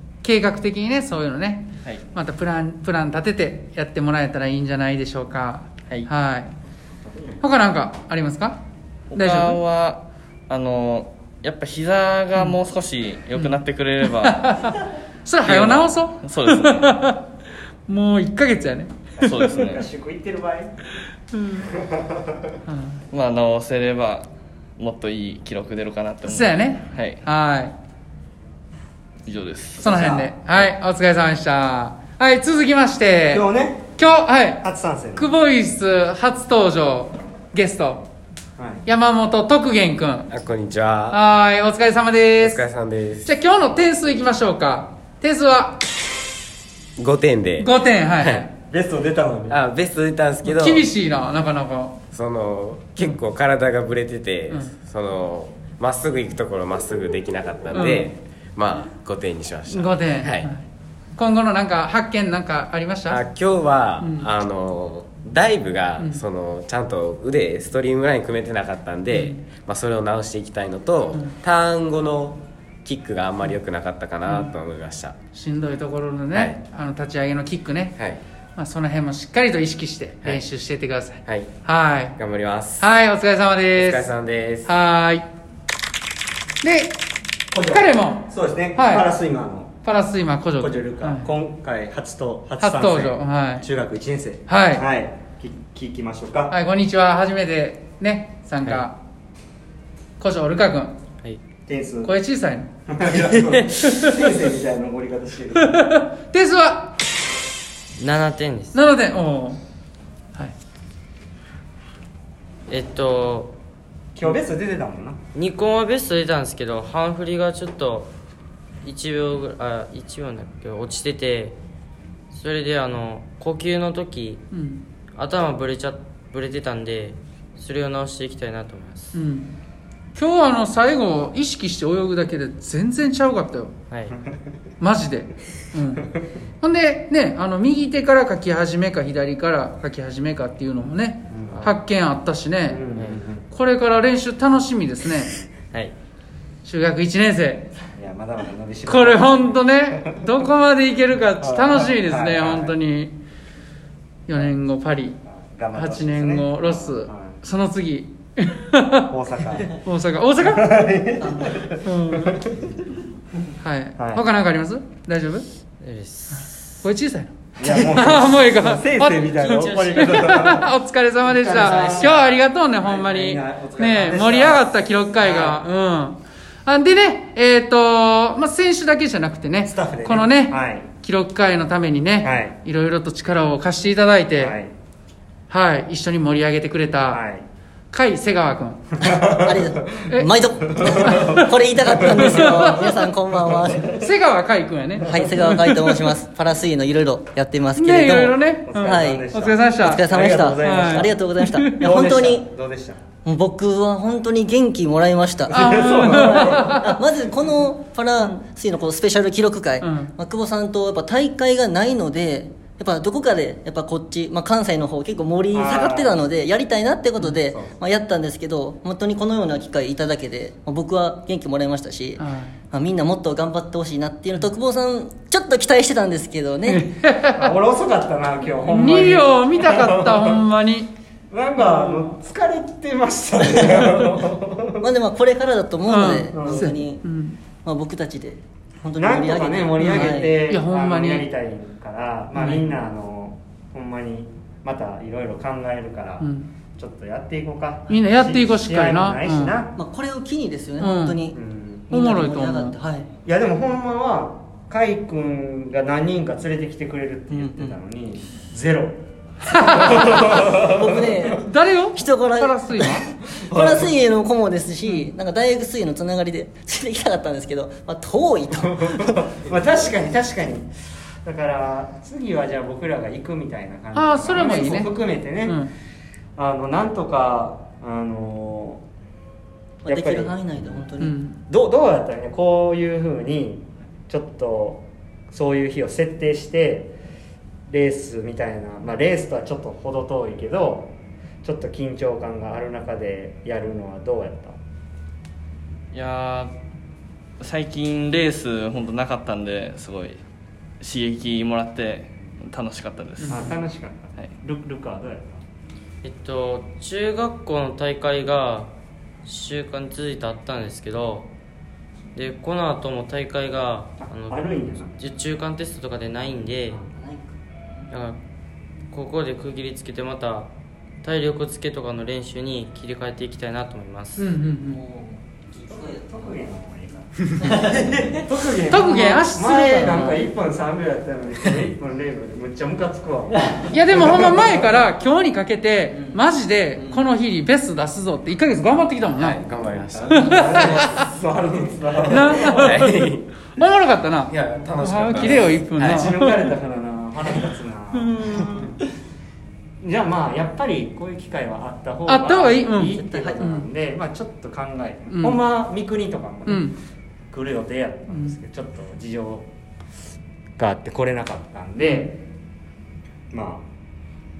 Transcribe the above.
計画的にねそういうのねはいまたプランプラン立ててやってもらえたらいいんじゃないでしょうかはい他なんかありますか他大丈夫はあのやっぱ膝がもう少し良くなってくれれ ば、それはよ直そそうですねうもう1ヶ月やね、そうです合ね宿行ってる場合うん、まあ直せればもっといい記録出るかなって思うそうやねはいはい以上ですその辺ではいお疲れ様でしたはい続きまして今日ね今日はい初参戦久保イス初登場ゲストはい山本徳元くんあこんにちは。はいお疲れ様おです疲れさんです。じゃあ今日の点数いきましょうか点数は5点で。 5点はい、ベスト出たのにあベスト出たんですけど、厳しいななかなかその結構体がぶれてて、うんそのまっすぐ行くところまっすぐできなかったんで、まあ5点にしました。 5点、はい。今後のなんか発見なんかありましあた今日は、うんあのダイブが、うんそのちゃんと腕ストリームライン組めてなかったんで、うんまあそれを直していきたいのと、うんターン後のキックがあんまり良くなかったかなと思いました。しんどいところのね、はいあの立ち上げのキックね、はいまあ、その辺もしっかりと意識して練習していってくださいはいはいはい、頑張ります。お疲れ様お疲でれすさんです。はいで彼もそうですね、はいパラスイマーのパラスイマー古城小女ルカ、はい今回初と初初参戦登場はい中学1年生はいはい、き聞きましょうか、はい、こんにちは初めてね参加、は古城ルカ君はい。点数声小さいの 先生みたいな登り方して る点数は7点です7点おおはいえっと今日ベスト出てたもんな2コンはベスト出たんですけど半振りがちょっと1秒ぐらいあ1秒だっけ落ちててそれであの呼吸の時うん頭ぶれちゃぶれてたんでそれを直していきたいなと思いますうん今日はあの最後意識して泳ぐだけで全然ちゃうかったよ はいマジで、うん、 ほんでねあの右手から書き始めか左から書き始めかっていうのもね、発見あったしね、これから練習楽しみですね はい中学1年生いやまだまだ伸びしろこれ本当ねどこまでいけるか楽しみですね本当に4年後パリ頑張ってほし8いですね年後ロスはその 次い大 阪大阪大阪、うんはい、はい他何かあります大丈夫大丈夫ですこれ小さいのいやもうあ もういいか先生みたい な怒り方だあお疲れ様でした。今日はありがとうね、ほんまいに。やいねやお疲れ様でしたえ盛り上がった記録会が。うん。あでね、えっ、と、まあ、選手だけじゃなくてね、スタッフでねこのね、はい記録会のためにね、、はいろいろと力を貸していただいて、は、はいい一緒に盛り上げてくれた、 はい甲斐瀬川君。ありがとう。毎度。 これ言いたかったんですよ。皆さんこんばんは。は瀬川甲斐君やね。い、瀬川海と申します。パラ水泳のいろいろやってますけね、れいども。ろいろね、うんはいお疲れ様でしおた。疲れ様でした。はいありがとうご ざいました。いやどう本でした当に、どうでしたもう僕は本当に元気もらいま しあた。はいまずこのパラ水泳のこのスペシャル記録会、うんまあ、久保さんとやっぱ大会がないのでやっぱどこかでやっぱこっち、まあ、関西の方結構盛り下がってたのでやりたいなってことで、まあ、やったんですけど本当にこのような機会いただけて、まあ、僕は元気もらいましたし、はいまあ、みんなもっと頑張ってほしいなっていうのと久保さんちょっと期待してたんですけどね あ俺遅かったな今日ほんまに2秒見たかった、ほんまに。なんかあの疲れてましたねまあでもこれからだと思うので、うん本当に、うんまあ、僕たちで本当にな 盛んり上とげかてね盛り上げはいて、いやほんまにあのやりたいから、まあ、みんなあの、ほんまにまたいろいろ考えるから、うんちょっとやっていこうかみんなやっていこうしっかり試合もなないしな、まあ、これを機にですよね、うん本当に、うんみんなで盛り上がおもろいと思っうてはいいやでもほんまはカイ君が何人か連れてきてくれるって言ってたのに、ゼロ僕ね誰よ人柄カラスイ はパラ水泳の顧問ですしなんか大学水泳のつながりでついていきたかったんですけど、まあ、遠いと まあ確かに確かにだから次はじゃあ僕らが行くみたいな感じあーそれもいいねまあ含めてね、うんあのなんとかあのまあできる範囲内で本当うに、んどうどうだったらねこういうふうにちょっとそういう日を設定してレースみたいな、まあ、レースとはちょっと程遠いけどちょっと緊張感がある中でやるのはどうやったいやー最近レース本当なかったんですごい刺激もらって楽しかったです、あ楽しかった、はいルルカはどうやっえっと中学校の大会が1週間続いてあったんですけどでこの後も大会がたああるんやな中間テストとかでないんでだからここで区切りつけてまた体力つけとかの練習に切り替えていきたいなと思いまうす、んうん特技の方がいいな特技特技足するからな前なんか1分3秒やったのに1分0秒でむっちゃムカつくわうんいやでもほんま前から今日にかけてマジでこの日にベスト出すぞって1ヶ月頑張ってきたもんな頑張りました座るの座るなはい おもろかったないや楽しかったです切れよ1分な打ち抜かれたからな 腹立つなじゃあまあやっぱりこういう機会はあった方があった方がいいうんいいってことなんで、まあ、ちょっと考えて、うんほんま三国とかも、ねうん来る予定やったんですけど、ちょっと事情があって来れなかったんで、まあ